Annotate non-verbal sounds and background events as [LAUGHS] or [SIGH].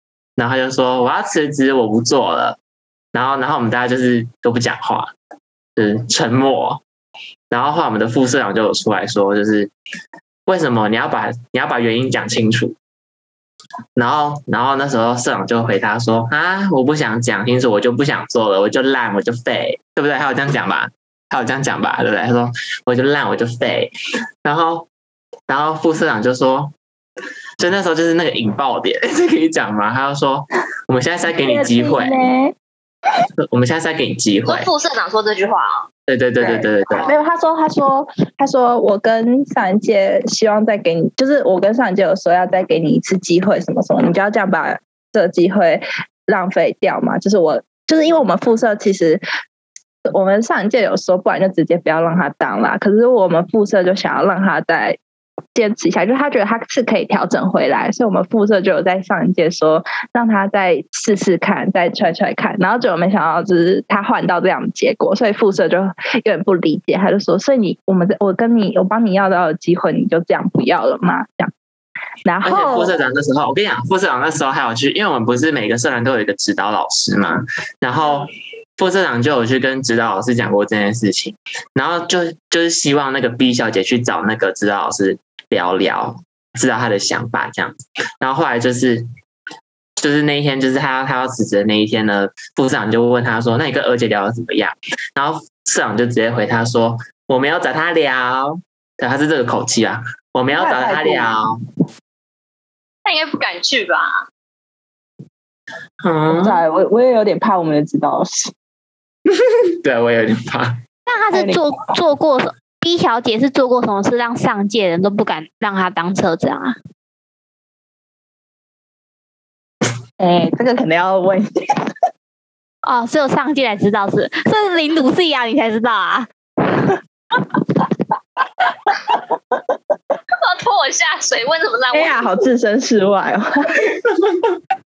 然后她就说我要辞职，我不做了。然后，然后我们大家就是都不讲话，就是沉默。然后后来我们的副社长就有出来说，就是为什么你要把你要把原因讲清楚。然后，然后那时候社长就回答说：“啊，我不想讲清楚，我就不想做了，我就烂，我就废，对不对？还有这样讲吧，还有这样讲吧，对不对？”他说：“我就烂，我就废。”然后，然后副社长就说：“就那时候就是那个引爆点， [LAUGHS] 这可以讲吗？”他就说：“我们现在是在给你机会，我们现在是在给你机说会。副社长说这句话啊，”对对对对对对对，没有，他说，他说，他说，我跟上一届希望再给你，就是我跟上一届有说要再给你一次机会，什么什么，你就要这样把这个机会浪费掉嘛。就是我，就是因为我们副社其实我们上一届有说，不然就直接不要让他当啦。可是我们副社就想要让他再坚持一下，就是他觉得他是可以调整回来，所以我们副社就有在上一届说，让他再试试看，再踹踹看，然后结果没想到就是他换到这样的结果，所以副社就有点不理解，他就说：“所以你我们在我跟你我帮你要到的机会，你就这样不要了吗？”这样，然而且后副社长那时候，我跟你讲，副社长那时候还有去，因为我们不是每个社团都有一个指导老师嘛，然后副社长就有去跟指导老师讲过这件事情，然后就就是希望那个 B 小姐去找那个指导老师聊聊，知道她的想法这样子。然后后来就是就是那一天，就是她她要辞职的那一天呢，副社长就问她说：“那你跟娥姐聊的怎么样？”然后社长就直接回她说：“我没有找她聊。”对，他是这个口气啊，我没有找她聊。他应该不敢去吧？嗯，在我我也有点怕我们的指导老师，对啊我也有点怕。那他还有是你做做过什 B 小姐是做过什么事让上届人都不敢让她当车长啊？哎，这个肯定要问一下。哦，只有上届才知道是是林鲁士啊，你才知道啊？要拖我下水，问什么烂哎问呀，好置身事外哦。